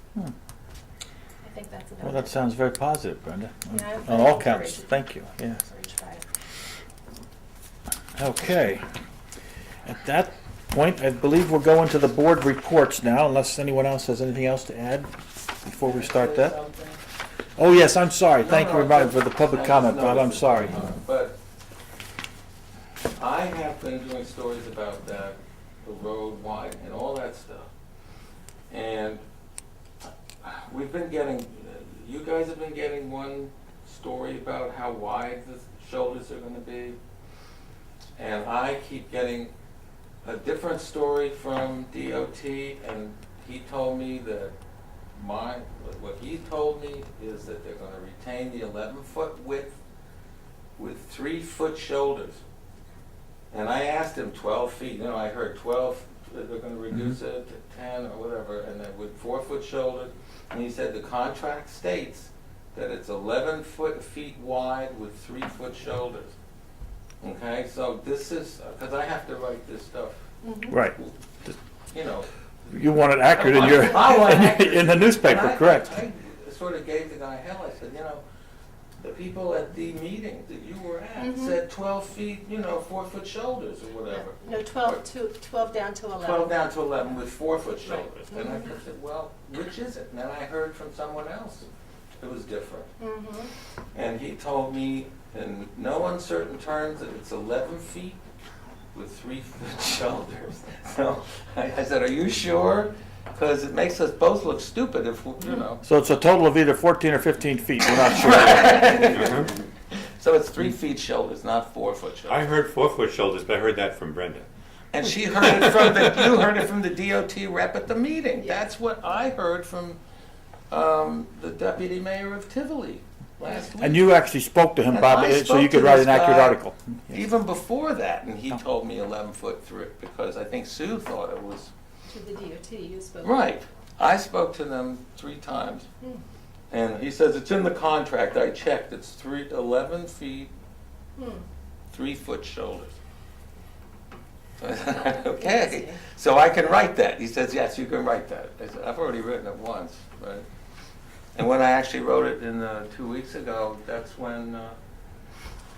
Hmm. I think that's about it. Well, that sounds very positive, Brenda. on- Yeah, I'm On all very counts, encouraged. thank you, yes. So we try it. Okay. At that point, I believe we're going to the board reports now, unless anyone else has anything else to add before we start that. Oh, yes, I'm sorry. No, Thank you, no, everybody, no. for the I public just comment, Bob, I'm noticed it. sorry. But I have been doing stories about that, the road wide and all that stuff. And we've been getting, you guys have been getting one story about how wide the shoulders are gonna be. And I keep getting a different story from DOT and he told me that my, what- what he told me is that they're gonna retain the eleven foot width with three foot shoulders. And I asked him twelve feet, you know, I heard twelve, that they're gonna reduce it to ten or whatever, and then with four foot shoulders. And he said the contract states that it's eleven foot, feet wide with three foot shoulders. Okay, so this is, cause I have to write this stuff, Mhm. Right. you know, You want it accurate in your, I want accurate. in the And newspaper, I- correct? I sort of gave the guy hell, I said, you know, the people at the meeting that you were at Mhm. said twelve feet, you know, four foot shoulders or whatever. No, 12 to, 12 down to 11. Twelve down to eleven with four foot shoulders. Right. And I Mhm. said, well, which is it? And then I heard from someone else, it was different. Mhm. And he told me in no uncertain terms that it's eleven feet with three foot shoulders. So I I said, are you sure? Because it makes us both look stupid if, we- Mm-hmm. you know. So it's a total of either 14 or 15 feet, we're not sure. So it's three feet shoulders, not four foot Uh-huh. I shoulders. heard four foot shoulders, but I heard that from Brenda. And she heard it from the, you heard it from the DOT rep at the meeting. Yeah. That's what I heard from um, the deputy mayor of Tivoli last week. And you actually spoke to him, And Bob, I eh, so spoke you to could write this an accurate guy. article. Even before that, and he Oh. told me eleven foot three, because I think Sue thought it was, To the DOT, you spoke. right. I spoke to them three times. Hmm. And he says, it's in the contract. I checked. It's three, eleven feet Hmm. three foot shoulders. okay, so I can write that. He says, yes, you can write that. I said, I've already written it once, right? And when I actually wrote it in uh, two weeks ago, that's when uh,